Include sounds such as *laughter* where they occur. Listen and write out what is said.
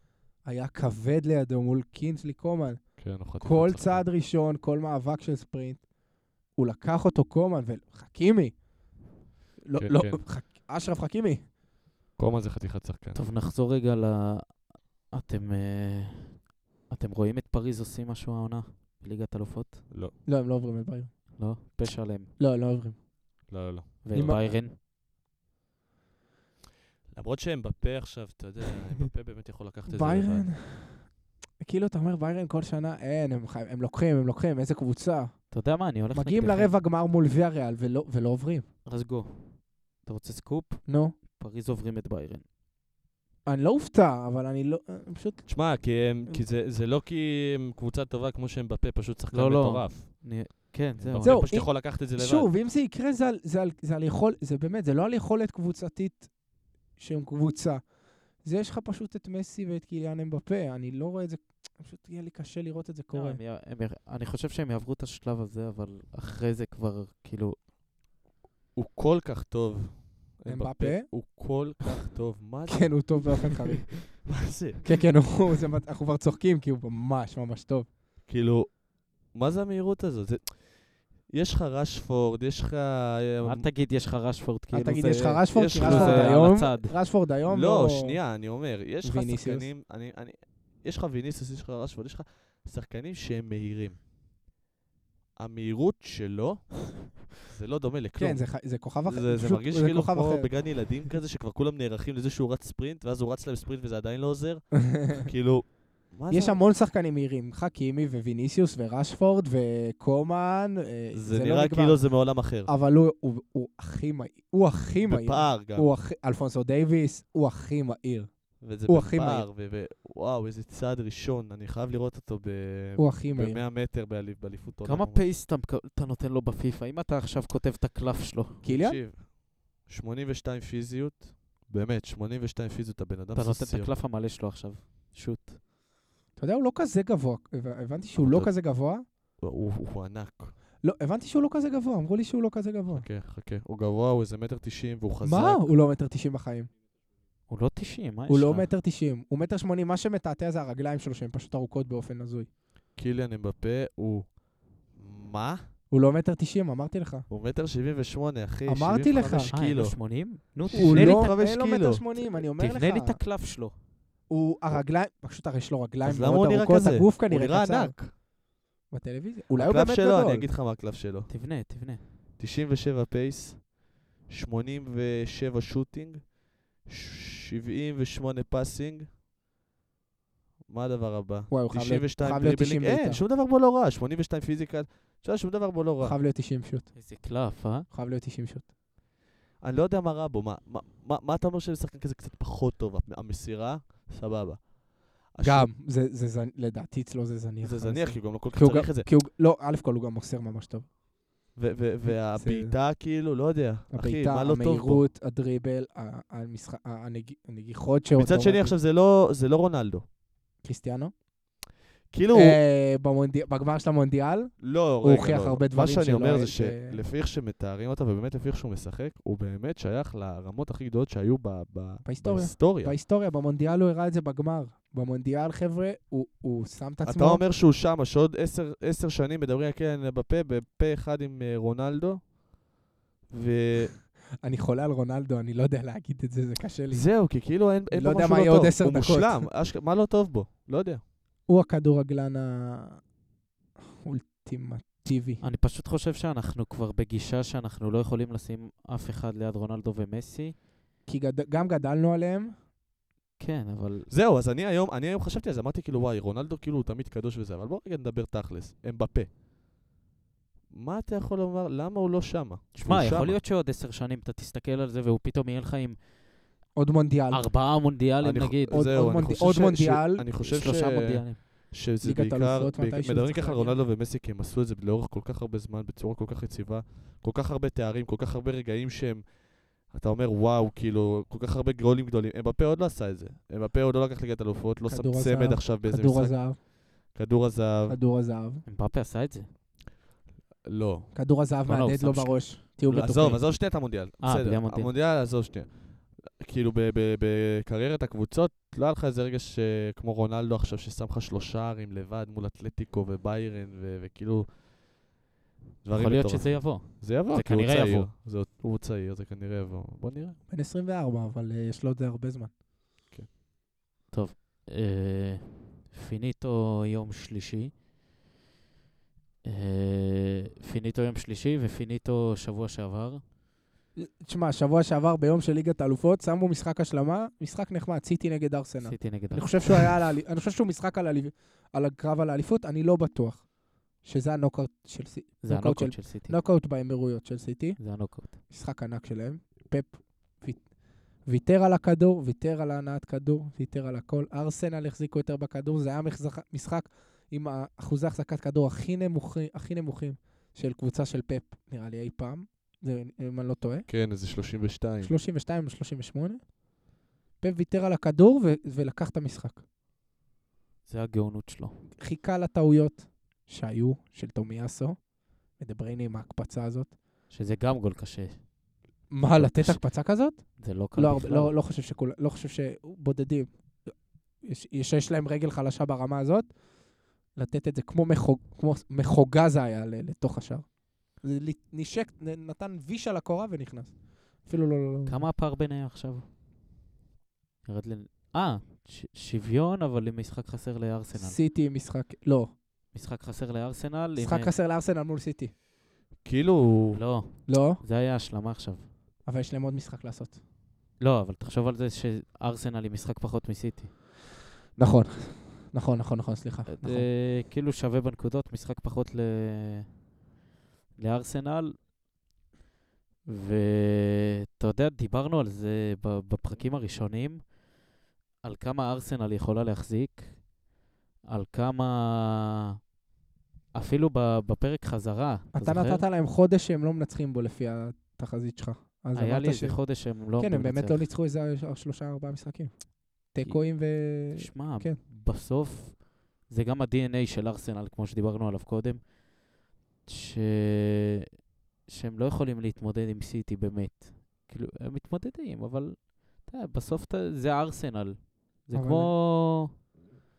היה כבד לידו מול קינסלי קומן. כן, הוא חתיכת כל שחקן. צעד ראשון, כל מאבק של ספרינט, הוא לקח אותו קומן, וחכימי. לא, כן, לא, כן. חכ... אשרף חכימי. קומן זה חתיכת שחקן. טוב, נחזור רגע ל... אתם... אה, אתם רואים את פריז עושים משהו העונה? בליגת אלופות? לא, לא, הם לא עוברים את ביירן. לא? פשע עליהם. לא, הם לא עוברים. לא, לא, לא. ואת מה- ביירן? למרות שהם בפה עכשיו, אתה יודע, הם בפה באמת יכול לקחת את זה ביירן, לבד. כאילו, אתה אומר, ביירן כל שנה, אין, הם, חי- הם לוקחים, הם לוקחים, איזה קבוצה. לא אתה יודע מה, אני הולך נגדכם. מגיעים לרבע גמר מול ויה ריאל ולא, ולא עוברים. אז גו. אתה רוצה סקופ? נו. פריז עוברים את ביירן. אני לא אופתע, אבל אני לא, אני פשוט תשמע, כי הם, כי זה, זה לא כי הם קבוצה טובה כמו שהם בפה, פשוט שחקן לא, לא. מטורף. אני- כן, זהו. זהו, זהו, פשוט אם- יכול לקחת את זה לבד. שוב, אם זה יקרה, זה על, זה על, זה על יכול... זה באמת, זה לא על יכולת קבוצתית שהם קבוצה. זה יש לך פשוט את מסי ואת קיליאן אמבפה, אני לא רואה את זה, פשוט יהיה לי קשה לראות את זה לא, קורה. הם יע- הם יע- אני חושב שהם יעברו את השלב הזה, אבל אחרי זה כבר, כאילו, הוא כל כך טוב. אמבפה? הוא כל כך טוב, מה זה? *laughs* כן, הוא כן, טוב באופן חריג. מה זה? כן, כן, הוא- זה- אנחנו כבר צוחקים, כי הוא ממש ממש טוב. כאילו, מה זה המהירות הזאת? זה... יש לך רשפורד, יש לך... אה, אל תגיד יש לך רשפורד, כאילו אל זה... תגיד, יש לך רשפורד? יש כי לך- כאילו, רשפורד זה על היום, הצד. רשפורד היום לא, שנייה, אני אומר, יש לך ויניסיוס. שחקנים... אני, אני, יש לך ויניסיוס, יש לך רשפורד, יש לך שחקנים שהם מהירים. המהירות שלו, *laughs* זה לא דומה לכלום. כן, זה ח- זה כוכב אחר. זה, זה פשוט- מרגיש כאילו כוכב כמו אחר. בגן ילדים כזה, שכבר כולם נערכים לזה שהוא רץ ספרינט, ואז הוא רץ להם ספרינט וזה עדיין לא *laughs* עוזר. כאילו, מה יש זה? המון שחקנים מהירים, חכימי וויניסיוס ורשפורד וקומן, אה, זה זה לא נראה נגמר. כאילו זה מעולם אחר. אבל הוא- הוא- הוא הכי מהיר, הוא הכי מהיר. בפער גם. הוא הכי, אלפונסו דייוויס, הוא הכי מהיר. וזה הוא הכי בפער, ו- ו- וואו, איזה צעד ראשון, אני חייב לראות אותו ב- הוא הכי מהיר. ב-100 מטר באלי- באליפות העולם. כמה פייס אתה מק- אתה נותן לו בפיפא? אם אתה עכשיו כותב את הקלף שלו, קיליאן? תקשיב, 82 פיזיות, באמת, 82 פיזיות, הבן אדם אתה נותן את סוסיות. הקלף המלא שלו עכשיו. שוט. אתה יודע, הוא לא כזה גבוה. הב- הבנתי שהוא אתה- לא כזה גבוה. הוא הוא- הוא ענק. לא, הבנתי שהוא לא כזה גבוה, אמרו לי שהוא לא כזה גבוה. חכה, חכה. הוא גבוה, הוא איזה מטר 90 והוא חזק. מה? הוא לא מטר תשעים בחיים. הוא לא 90, מה יש לך? הוא לא מטר תשעים, הוא מטר שמונים. מה שמתעתע זה הרגליים שלו, שהן פשוט ארוכות באופן הזוי. קיליאן אמבפה הוא... מה? הוא לא מטר תשעים, אמרתי לך. הוא מטר 78, אחי. אמרתי לך. 75 אה, אין לו קילו. 80? נו, הוא תבנה לי לא, את ה- חמש אין לו קילו. מטר שמונים, אני אומר לך. תבנה לי את הקלף שלו. הוא הרגליים, פשוט הרי יש לו רגליים אז למה הוא מאוד נראה ארוכות, כזה? הגוף הוא כנראה נראה קצר. ענק. בטלוויזיה. אולי הוא הקלף באמת לא שלו, אני גדול. אגיד לך מה הקלף שלו. תבנה, תבנה. 97 פייס, 87 שוטינג, 78 פאסינג. מה הדבר הבא? וואי, הוא חייב להיות- 92 חייב להיות 90 דריבלינג. אין, בעיטה. שום דבר בו לא רע. 82 פיזיקל. תשמע, שום דבר בו לא רע. חייב להיות 90 שוט. איזה קלף, אה? חייב להיות 90 שוט. אני לא יודע מה רע בו. מה- מה- מה מה אתה אומר ששחקן כזה קצת פחות טוב? המסירה, סבבה. השוט- גם, זה, זה זנ... לדעתי אצלו זה זניח. זה אבל זניח, כי הוא גם לא כל כך כי הוא צריך גם- את זה. כי הוא... לא, א' כל הוא גם מוסר ממש טוב. ו- ו- והבעיטה, כאילו, לא יודע. אחי, הבעיטה, מה לא טוב בו? המהירות, הדריבל, ה- המשחק- ה- הנג- הנגיחות שהוא... מצד שני, עכשיו זה לא- זה לא רונלדו. קריסטיאנו? כאילו, אה, במונדיאל- בגמר של המונדיאל? לא, הוא רגע, הוכיח לא. הרבה דברים מה שאני שלא אומר זה היית- שלפי איך שמתארים אותו, ובאמת לפי איך שהוא משחק, הוא באמת שייך לרמות הכי גדולות שהיו ב- ב- בהיסטוריה. בהיסטוריה. בהיסטוריה, במונדיאל הוא הראה את זה בגמר. במונדיאל, חבר'ה, הוא, הוא שם את אתה עצמו. אומר שהוא שמה, שעוד עשר- עשר שנים מדברים על קרן בפה, בפה אחד עם אה, רונלדו, *laughs* וזהו, אני חולה על רונלדו, אני לא יודע להגיד את זה, זה קשה לי. כי כאילו אין אני אין לא פה יודע משהו מה יהיה לא עוד טוב. עשר הוא דקות. מושלם, אשכ- מה לא טוב בו? לא יודע. הוא הכדורגלן האולטימטיבי. אני פשוט חושב שאנחנו כבר בגישה שאנחנו לא יכולים לשים אף אחד ליד רונלדו ומסי. כי גד... גם גדלנו עליהם, כן, אבל... זהו, אז אני היום, אני היום חשבתי על זה, אמרתי כאילו, וואי, רונלדו כאילו הוא תמיד קדוש וזה, אבל בוא רגע נדבר תכלס, הם בפה. מה אתה יכול לומר, למה הוא לא שמה? שמע, הוא יכול שמה. להיות שעוד עשר שנים אתה תסתכל על זה והוא פתאום יהיה לך עם עוד מונדיאל. ארבעה מונדיאלים אני חו- נגיד. עוד- זהו, עוד אני מונד- חושב עוד ש- ש- מונדיאל, אני חושב שלושה ש- מונדיאלים. שזה ליגת בעיקר, האלופות מתישהו זה מדברים צריך ככה על להגיע. רונלדו ומסי, כי הם עשו את זה לאורך כל כך הרבה זמן, בצורה כל כך יציבה, כל כך הרבה תארים, כל כך הרבה רגעים שהם, אתה אומר, וואו, כאילו, כל כך הרבה גולים גדולים. אמבפה עוד לא עשה את זה. אמבפה עוד לא לקח ליגת אלופות, לא שם כדור צמד הזהב, עכשיו באיזה כדור משחק. הזהב, כדור הזהב. כדור הזהב. אמבפה עשה את זה. לא. כדור הזהב לא, לא, הוא מהדהד שם לו ש- בראש. תהיו לא, בטוחים. עזוב, עזוב שנייה את המונדיאל. אה, בלי בסדר. המונדיאל. המונדיאל, עזוב שנייה. כאילו, ב- ב- בקריירת הקבוצות, לא היה לך איזה רגע ש- כמו רונלדו עכשיו, ששם לך שלושה ערים לבד מול אטלטיקו וביירן, ו- וכאילו... דברים יכול להיות מטורפים. שזה יבוא. זה יבוא, זה כי הוא כנראה צעיר. יבוא. זה, הוא צעיר, זה כנראה יבוא. בוא נראה. בן 24, אבל אה, יש לו עוד הרבה זמן. אה, פיניטו יום שלישי. אה, פיניטו יום שלישי ופיניטו שבוע שעבר. תשמע, שבוע שעבר ביום של ליגת האלופות, שמו משחק השלמה, משחק נחמד, סיטי נגד ארסנל. עשיתי נגד... אני חושב שהוא היה על האליפות, אני חושב שהוא משחק על האליפ- על הקרב על האליפות, אני לא בטוח. שזה הנוקאוט של סיטי. זה נוקאוט הנוקאוט של סיטי. נוקאוט באמירויות של סיטי, זה הנוקאוט. משחק ענק שלהם. פפ ויט- ויתר על הכדור, ויתר על ההנעת כדור, ויתר על הכל. ארסנל החזיקו יותר בכדור, זה היה מחזק- משחק עם אחוזי החזקת כדור הכי נמוכים, הכי נמוכים של קבוצה של פפ, נראה לי, אי פעם. זה, אם אני לא טועה. כן, איזה 32. 32 או 38. פפ ויתר על הכדור ו- ולקח את המשחק. זה הגאונות שלו. חיכה לטעויות שהיו של טומיאסו, מדבריינה עם ההקפצה הזאת. שזה גם גול קשה. מה, לתת קשה. הקפצה כזאת? זה לא קל לא, הרבה- בכלל. לא, לא חושב שכולם, לא חושב שבודדים. יש- שיש להם רגל חלשה ברמה הזאת, לתת את זה כמו, מחוג, כמו מחוגה זה היה ל- לתוך השער. זה ל- נישק, נ- נתן ויש על הקורה ונכנס. אפילו לא... לא, לא. כמה הפער ביניהם עכשיו? ירד ל... אה, ש- שוויון, אבל עם משחק חסר לארסנל. סיטי משחק, לא, משחק חסר לארסנל. עם- משחק חסר לארסנל מול סיטי. כאילו, לא, לא, זה היה השלמה עכשיו. אבל יש להם עוד משחק לעשות. לא, אבל תחשוב על זה שארסנל היא משחק פחות מסיטי. נכון. נכון, נכון, נכון, סליחה. זה נכון. כאילו שווה בנקודות, משחק פחות ל... לארסנל. ואתה יודע, דיברנו על זה ב- בפרקים הראשונים, על כמה ארסנל יכולה להחזיק, על כמה... אפילו ב- בפרק חזרה, אתה אתה זוכר? נתת להם חודש שהם לא מנצחים בו לפי התחזית שלך. אז היה אמרת לי ש- איזה חודש שהם לא... כן, הם אמורים באמת לנצח. לא ניצחו איזה שלושה, ארבעה משחקים. תיקואים ו... שמע, כן. בסוף זה גם ה-DNA של ארסנל, כמו שדיברנו עליו קודם, ש... שהם לא יכולים להתמודד עם סיטי באמת. כאילו, הם מתמודדים, אבל אתה יודע, בסוף אתה... זה ארסנל. זה אבל- כמו...